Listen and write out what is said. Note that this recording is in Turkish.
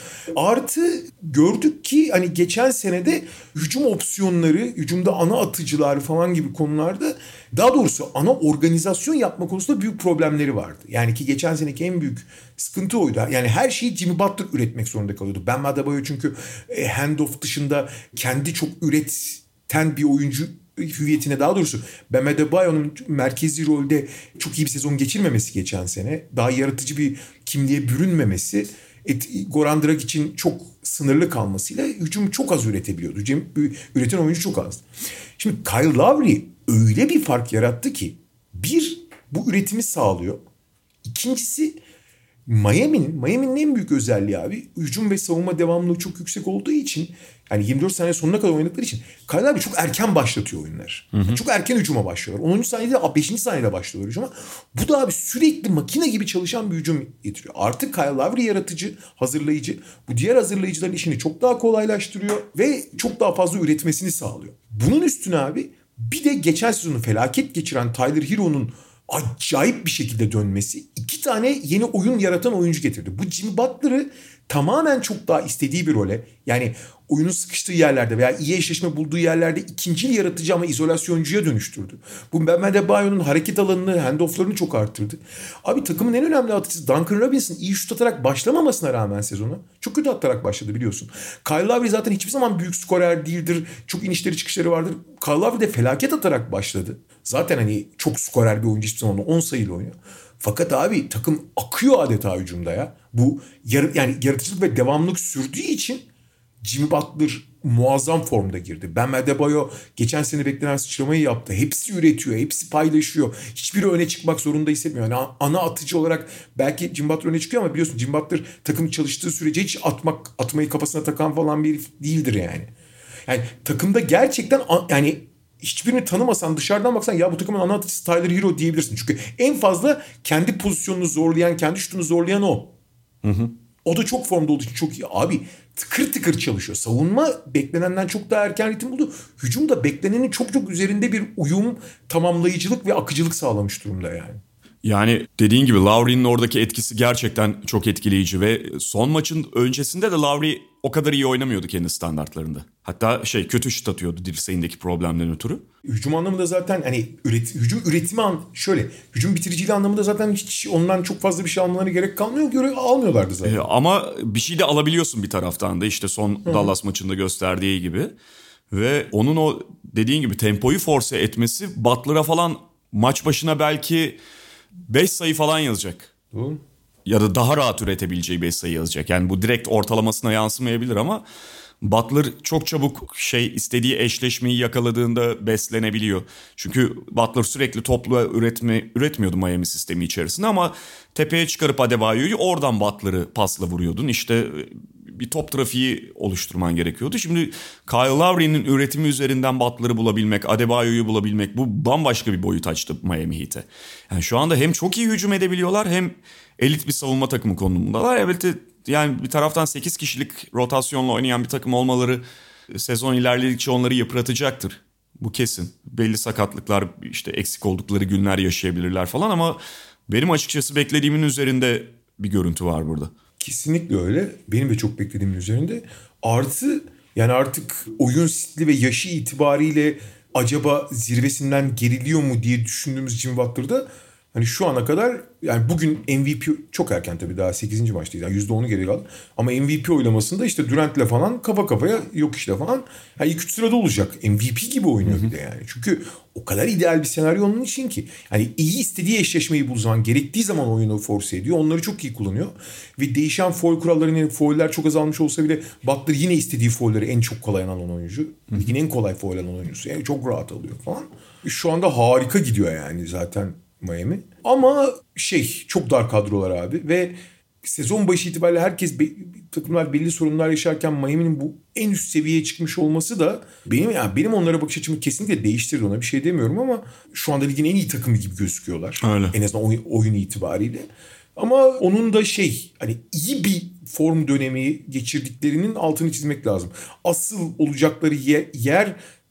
Artı gördük ki hani geçen senede hücum opsiyonları, hücumda ana atıcılar falan gibi konularda daha doğrusu ana organizasyon yapma konusunda büyük problemleri vardı. Yani ki geçen seneki en büyük sıkıntı oydu. Yani her şeyi Jimmy Butler üretmek zorunda kalıyordu. Ben Adebayo çünkü e, handoff dışında kendi çok üreten bir oyuncu hüviyetine daha doğrusu Bam Adebayo'nun merkezi rolde çok iyi bir sezon geçirmemesi geçen sene. Daha yaratıcı bir kimliğe bürünmemesi et, Goran için çok sınırlı kalmasıyla hücum çok az üretebiliyordu. Cem, üreten oyuncu çok az. Şimdi Kyle Lowry öyle bir fark yarattı ki bir bu üretimi sağlıyor. İkincisi Miami'nin Miami'nin en büyük özelliği abi hücum ve savunma devamlılığı çok yüksek olduğu için yani 24 saniye sonuna kadar oynadıkları için Kyle abi çok erken başlatıyor oyunlar. Hı hı. Çok erken hücuma başlıyorlar. 10. saniyede 5. saniyede başlıyorlar hücuma. Bu da abi sürekli makine gibi çalışan bir hücum getiriyor. Artık Kyle Lowry yaratıcı, hazırlayıcı. Bu diğer hazırlayıcıların işini çok daha kolaylaştırıyor ve çok daha fazla üretmesini sağlıyor. Bunun üstüne abi bir de geçen sezonu felaket geçiren Tyler Hero'nun acayip bir şekilde dönmesi iki tane yeni oyun yaratan oyuncu getirdi. Bu Jimmy Butler'ı tamamen çok daha istediği bir role yani oyunun sıkıştığı yerlerde veya iyi eşleşme bulduğu yerlerde ikinci yaratıcı ama izolasyoncuya dönüştürdü. Bu Bam Adebayo'nun hareket alanını, handoff'larını çok arttırdı. Abi takımın en önemli atıcısı Duncan Robinson iyi şut atarak başlamamasına rağmen sezonu çok kötü atarak başladı biliyorsun. Kyle Lowry zaten hiçbir zaman büyük skorer değildir. Çok inişleri çıkışları vardır. Kyle Lowry de felaket atarak başladı. Zaten hani çok skorer bir oyuncu hiçbir zaman 10 sayıyla oynuyor. Fakat abi takım akıyor adeta hücumda ya. Bu yar, yani yaratıcılık ve devamlılık sürdüğü için Jimmy Butler muazzam formda girdi. Ben Adebayo geçen sene beklenen sıçramayı yaptı. Hepsi üretiyor, hepsi paylaşıyor. Hiçbiri öne çıkmak zorunda hissetmiyor. Yani ana atıcı olarak belki Jimmy Butler öne çıkıyor ama biliyorsun Jimmy Butler takım çalıştığı sürece hiç atmak, atmayı kafasına takan falan bir değildir yani. Yani takımda gerçekten yani hiçbirini tanımasan dışarıdan baksan ya bu takımın ana atıcısı Tyler Hero diyebilirsin. Çünkü en fazla kendi pozisyonunu zorlayan, kendi şutunu zorlayan o. Hı hı. O da çok formda olduğu için çok iyi. Abi tıkır tıkır çalışıyor. Savunma beklenenden çok daha erken ritim buldu. Hücum da beklenenin çok çok üzerinde bir uyum, tamamlayıcılık ve akıcılık sağlamış durumda yani. Yani dediğin gibi Lowry'nin oradaki etkisi gerçekten çok etkileyici ve son maçın öncesinde de Lowry o kadar iyi oynamıyordu kendi standartlarında. Hatta şey kötü şut atıyordu dirseğindeki problemden ötürü. Hücum anlamında zaten hani üret, hücum üretimi an, şöyle hücum bitiriciliği anlamında zaten hiç ondan çok fazla bir şey almaları gerek kalmıyor. Göre almıyorlardı zaten. Ee, ama bir şey de alabiliyorsun bir taraftan da işte son Hı. Dallas maçında gösterdiği gibi. Ve onun o dediğin gibi tempoyu force etmesi Butler'a falan maç başına belki 5 sayı falan yazacak. Doğru. Ya da daha rahat üretebileceği 5 sayı yazacak. Yani bu direkt ortalamasına yansımayabilir ama Butler çok çabuk şey istediği eşleşmeyi yakaladığında beslenebiliyor. Çünkü Butler sürekli toplu üretme, üretmiyordu Miami sistemi içerisinde ama tepeye çıkarıp Adebayo'yu oradan Butler'ı pasla vuruyordun. İşte bir top trafiği oluşturman gerekiyordu. Şimdi Kyle Lowry'nin üretimi üzerinden Butler'ı bulabilmek, Adebayo'yu bulabilmek bu bambaşka bir boyut açtı Miami Heat'e. Yani şu anda hem çok iyi hücum edebiliyorlar hem elit bir savunma takımı konumundalar. Evet yani bir taraftan 8 kişilik rotasyonla oynayan bir takım olmaları sezon ilerledikçe onları yıpratacaktır. Bu kesin. Belli sakatlıklar işte eksik oldukları günler yaşayabilirler falan ama benim açıkçası beklediğimin üzerinde bir görüntü var burada. Kesinlikle öyle. Benim de çok beklediğimin üzerinde. Artı yani artık oyun stili ve yaşı itibariyle acaba zirvesinden geriliyor mu diye düşündüğümüz Jim Butler'da Hani şu ana kadar yani bugün MVP çok erken tabii daha 8. maçtayız. Yani %10'u geri aldı. Ama MVP oylamasında işte Durant'le falan kafa kafaya yok işte falan. Yani ilk üç sırada olacak. MVP gibi oynuyor bir de yani. Çünkü o kadar ideal bir senaryo onun için ki. Yani iyi istediği eşleşmeyi bulduğu zaman gerektiği zaman oyunu force ediyor. Onları çok iyi kullanıyor. Ve değişen foul kurallarının fouller çok azalmış olsa bile Butler yine istediği foulleri en çok kolay alan oyuncu. Ligin en kolay foul alan oyuncusu. Yani çok rahat alıyor falan. Şu anda harika gidiyor yani zaten Miami. Ama şey çok dar kadrolar abi ve sezon başı itibariyle herkes be, takımlar belli sorunlar yaşarken Miami'nin bu en üst seviyeye çıkmış olması da benim yani benim onlara bakış açımı kesinlikle değiştirdi ona bir şey demiyorum ama şu anda ligin en iyi takımı gibi gözüküyorlar. Öyle. En azından oyun, oyun itibariyle. Ama onun da şey hani iyi bir form dönemi geçirdiklerinin altını çizmek lazım. Asıl olacakları yer, yer